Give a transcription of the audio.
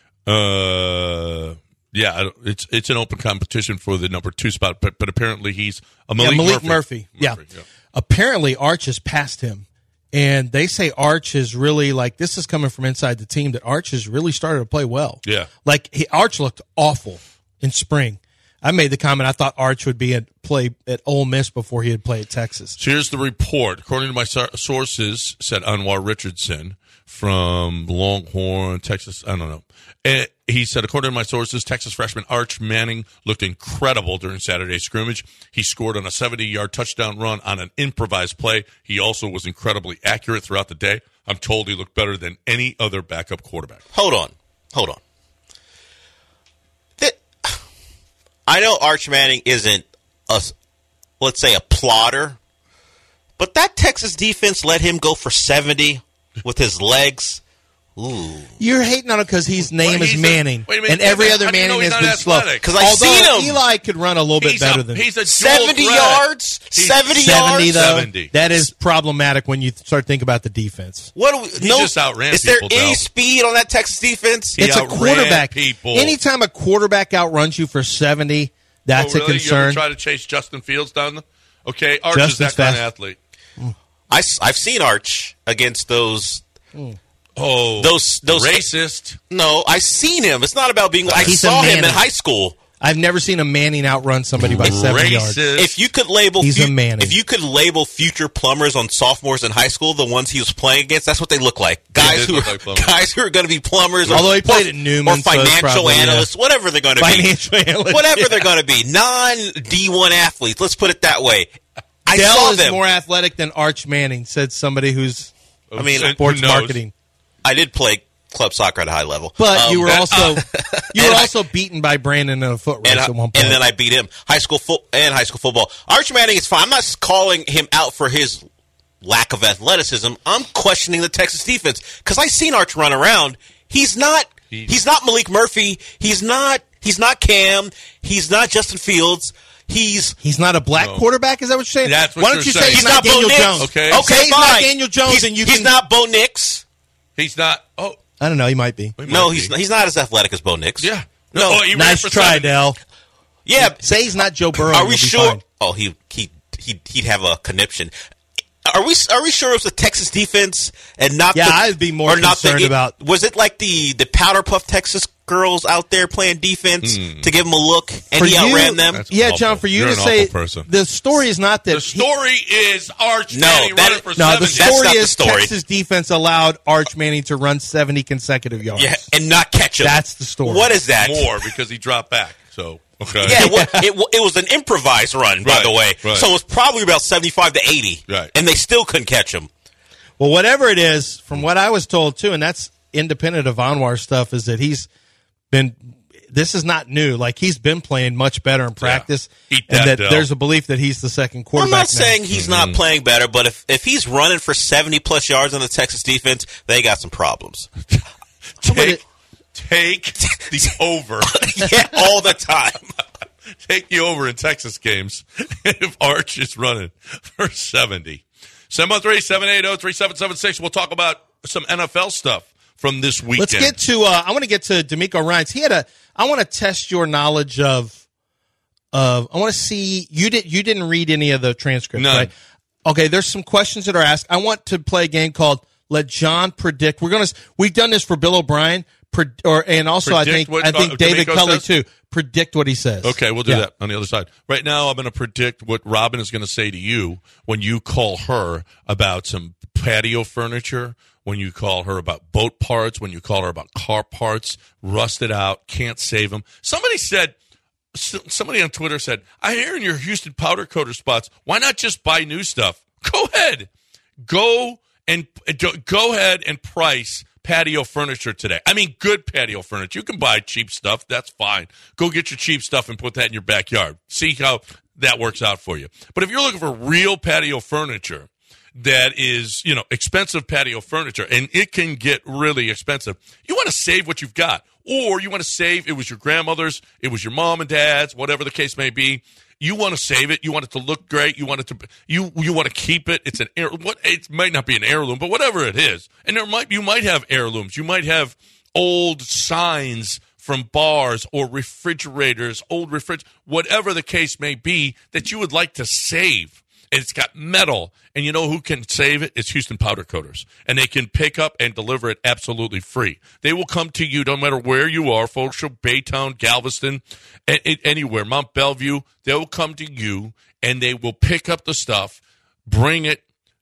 no. Uh, yeah, I don't- it's it's an open competition for the number two spot, but but apparently he's a Yeah, Malik, Malik Murphy. Yeah. yeah. Apparently, Arch has passed him. And they say Arch is really like this is coming from inside the team that Arch has really started to play well. Yeah. Like he, Arch looked awful in spring. I made the comment I thought Arch would be at play at Ole Miss before he had played at Texas. So here's the report. According to my sor- sources, said Anwar Richardson from Longhorn, Texas. I don't know. And he said, according to my sources, Texas freshman Arch Manning looked incredible during Saturday's scrimmage. He scored on a 70 yard touchdown run on an improvised play. He also was incredibly accurate throughout the day. I'm told he looked better than any other backup quarterback. Hold on. Hold on. Th- I know Arch Manning isn't a, s- let's say, a plotter, but that Texas defense let him go for 70 with his legs. Ooh. You're hating on him because his name Well, is he's a- Manning, wait a minute, and every how do other you know Manning he's has not been slow. athletic? 'Cause I Although seen him. Eli could run a little bit He's better a, than he's a dual 70 threat. yards? He's- 70 seventy yards? though. 70. That is problematic when you start thinking about the defense. What do we, He no, just outran Is there people, any Dell. speed on that Texas defense? He it's a outran quarterback. people. Anytime a quarterback outruns you for seventy, Oh, that's really? a You ever concern. try to chase Justin Fields down? The- okay, Arch is that Justin's kind of fast. athlete. I, have seen Arch against those. Oh, Those- those- racist. No, I've seen him. It's not about being. I He's a saw him in Manning. high school. I've never seen a Manning outrun somebody by seventy yards. racist. if you could label He's fu- a Manning. if you could label future plumbers on sophomores in high school, the ones he was playing against, that's what they look like. Guys did who look are, like plumbers. guys who are going to be plumbers, or- Although he played or- at Newman, so or it's financial probably, yeah. analysts, whatever they're going to Financial be, analyst, whatever yeah. they're going to be, non D one athletes. Let's put it that way. I Dell saw is them. more athletic than Arch Manning, said somebody who's I mean, Who sports knows? marketing. I did play club soccer at a high level, But Um, you were also you were and I- also beaten by Brandon in a foot race and, I- at one point. and then I beat him. High school fo- and high school football. Arch Manning is fine. I'm not calling him out for his lack of athleticism. I'm questioning the Texas defense because I seen Arch run around. He's not. He's not Malik Murphy. He's not. He's not Cam. He's not Justin Fields. He's he's not a black quarterback. Is that what you're saying? That's what Why you're don't you say saying. he's He's not not Bo Daniel Nix. Jones? Okay. okay. Say he's fine. not Daniel Jones, He's, and you he's can. not Bo Nix. he's not. Oh, I don't know. He might be. he No, might he's be. not, he's not as athletic as Bo Nix. Yeah. No. Oh, he ran Nice for try, seven. Dell. yeah. Say he's not Joe Burrow. Are you'll we be sure? fine. Oh, he he he he'd have a conniption. Are we are we sure it was the Texas defense and not? Yeah, the, I'd be more or not the- concerned it- about- Was it like the the powder puff Texas girls out there playing defense Hmm. to give him a look and he outran them? That's Yeah, awful. John, for you You're to an awful say person. the story is not that The story is Arch No, Manning that- running for He, no, the 70. That's story not the is story. Texas defense allowed Arch Manning to run seventy consecutive yards. yeah, and not catch him. That's the story. What is that? more because he dropped back. So okay, Yeah, it wa- it, wa- it was an improvised run, by Right, the way. right. So it was probably about seventy-five to eighty, Right. and they still couldn't catch him. Well, whatever it is, from what I was told too, and that's independent of Anwar stuff, is that he's been. This is not new. Like he's been playing much better in practice, Eat and that, that Dell. there's a belief that he's the second I'm quarterback. not now. saying he's Mm-hmm. not playing better, but if, if he's running for 70 plus yards on the Texas defense, they got some problems. take take the over. yeah, all the time. take the over in Texas games if Arch is running for 70. 713 780 3776. We'll talk about some NFL stuff from this weekend. Let's get to. Uh, I want to get to D'Amico Ryan's. He had a. I want to test your knowledge of. Of I want to see you did. You didn't read any of the transcripts, None. right? Okay, there's some questions that are asked. I want to play a game called Let John Predict. We're gonna. s- We've done this for Bill O'Brien, pre, or and also I Predict think what, I uh, think David D'Amico Cully says? too. Predict what he says. Okay, we'll do Yeah. that on the other side. Right now, I'm going to predict what Robin is going to say to you when you call her about some patio furniture, when you call her about boat parts, when you call her about car parts, rusted out, can't save them. Somebody said, s- somebody on Twitter said, I hear in your Houston powder coater spots, why not just buy new stuff? Go ahead. Go and go ahead and price patio furniture today. I mean, good patio furniture. You can buy cheap stuff. That's fine. Go get your cheap stuff and put that in your backyard. See how that works out for you. But if you're looking for real patio furniture, that is, you know, expensive patio furniture, and it can get really expensive. You want to save what you've got, or you want to save it was your grandmother's, it was your mom and dad's, whatever the case may be. You want to save it. You want it to look great. You want it to you you want to keep it. It's an heir, what it might not be an heirloom, but whatever it is, and there might you might have heirlooms. You might have old signs from bars or refrigerators, old refrig, whatever the case may be, that you would like to save. And it's got metal. And you know who can save it? It's Houston Powder Coaters. And they can pick up and deliver it absolutely free. They will come to you no matter where you are, folks, Baytown, Galveston, a- a- anywhere, Mount Bellevue. They will come to you and they will pick up the stuff, bring it,